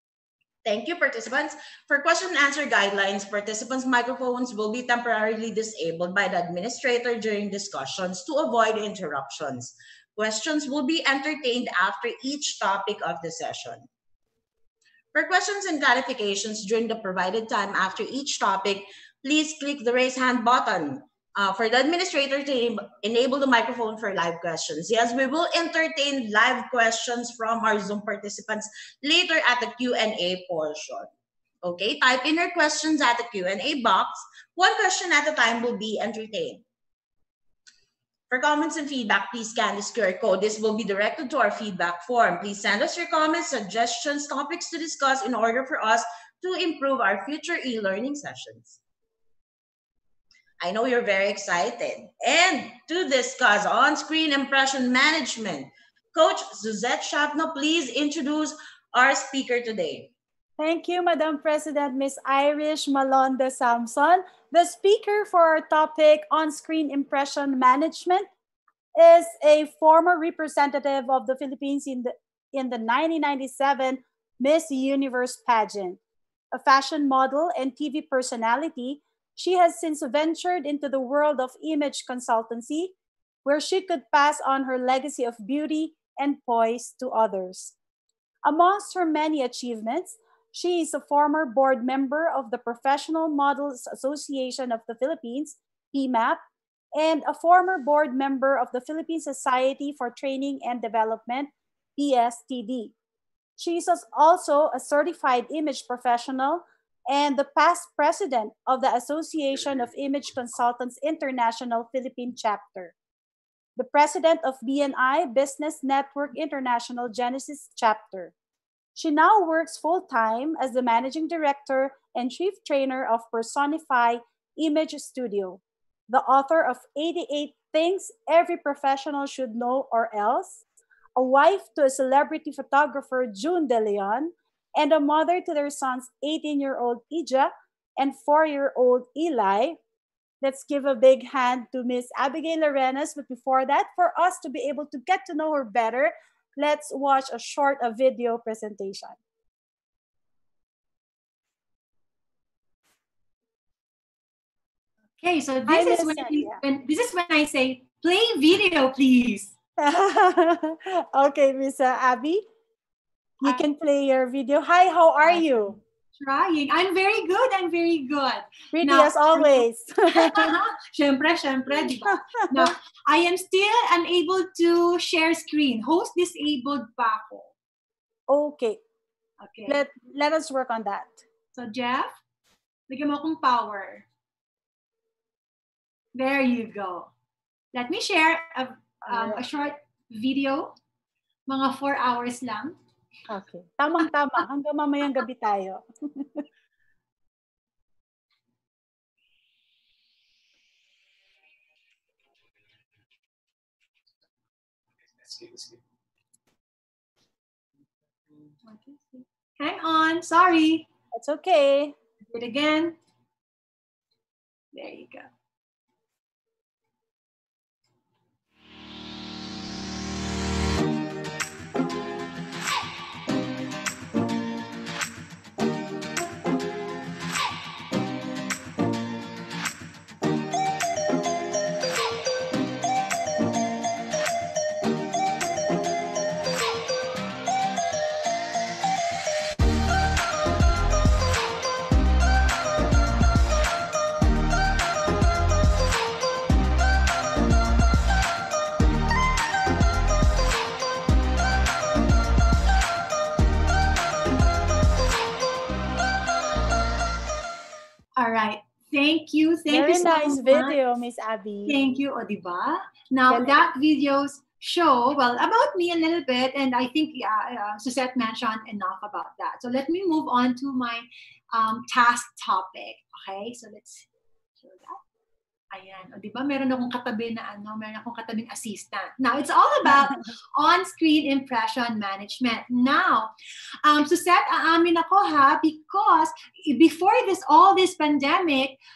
Thank you, participants. For question and answer guidelines, participants' microphones will be temporarily disabled by the administrator during discussions to avoid interruptions. Questions will be entertained after each topic of the session. For questions and clarifications during the provided time after each topic, please click the raise hand button uh, for the administrator to enable the microphone for live questions. Yes, we will entertain live questions from our Zoom participants later at the Q&A portion. Okay, type in your questions at the Q&A box. One question at a time will be entertained. For comments and feedback, please scan this QR code. This will be directed to our feedback form. Please send us your comments, suggestions, topics to discuss in order for us to improve our future e-learning sessions. I know you're very excited. And to discuss on-screen impression management, Coach Suzette Shapno, please introduce our speaker today. Thank you, Madam President, Miss Irish Malonda Samson. The speaker for our topic on-screen impression management is a former representative of the Philippines in the, in the 1997 Miss Universe pageant, a fashion model and TV personality she has since ventured into the world of image consultancy, where she could pass on her legacy of beauty and poise to others. Amongst her many achievements, she is a former board member of the Professional Models Association of the Philippines, PMAP, and a former board member of the Philippine Society for Training and Development, PSTD. She is also a certified image professional and the past president of the Association of Image Consultants International Philippine Chapter, the president of BNI Business Network International Genesis Chapter. She now works full time as the managing director and chief trainer of Personify Image Studio, the author of 88 Things Every Professional Should Know or Else, a wife to a celebrity photographer, June De Leon, and a mother to their sons, 18 year old Ija and 4 year old Eli. Let's give a big hand to Miss Abigail Arenas. But before that, for us to be able to get to know her better, let's watch a short a video presentation. Okay, so this is when, yeah. when this is when I say play video, please. okay, Miss Abby. You can play your video. Hi, how are you? Trying. I'm very good. I'm very good. Pretty now, as always. syempre, syempre, di ba? Now, I am still unable to share screen. Host disabled pa ako. Okay. Okay. Let, let us work on that. So, Jeff, bigyan mo akong power. There you go. Let me share a, um, a short video. Mga four hours lang. Okay. Tamang-tama. Hanggang mamayang gabi tayo. Hang on. Sorry. That's okay. Do it again. There you go. Thank you. Thank Very you so nice much. video, Miss Abby. Thank you, Odiba. Now, that videos show, well, about me a little bit, and I think uh, uh, Suzette mentioned enough about that. So let me move on to my um, task topic. Okay, so let's. Ayan. O, di ba? Meron akong katabi na ano, meron akong katabing assistant. Now, it's all about on-screen impression management. Now, um, Suzette, aamin ako ha, because before this, all this pandemic,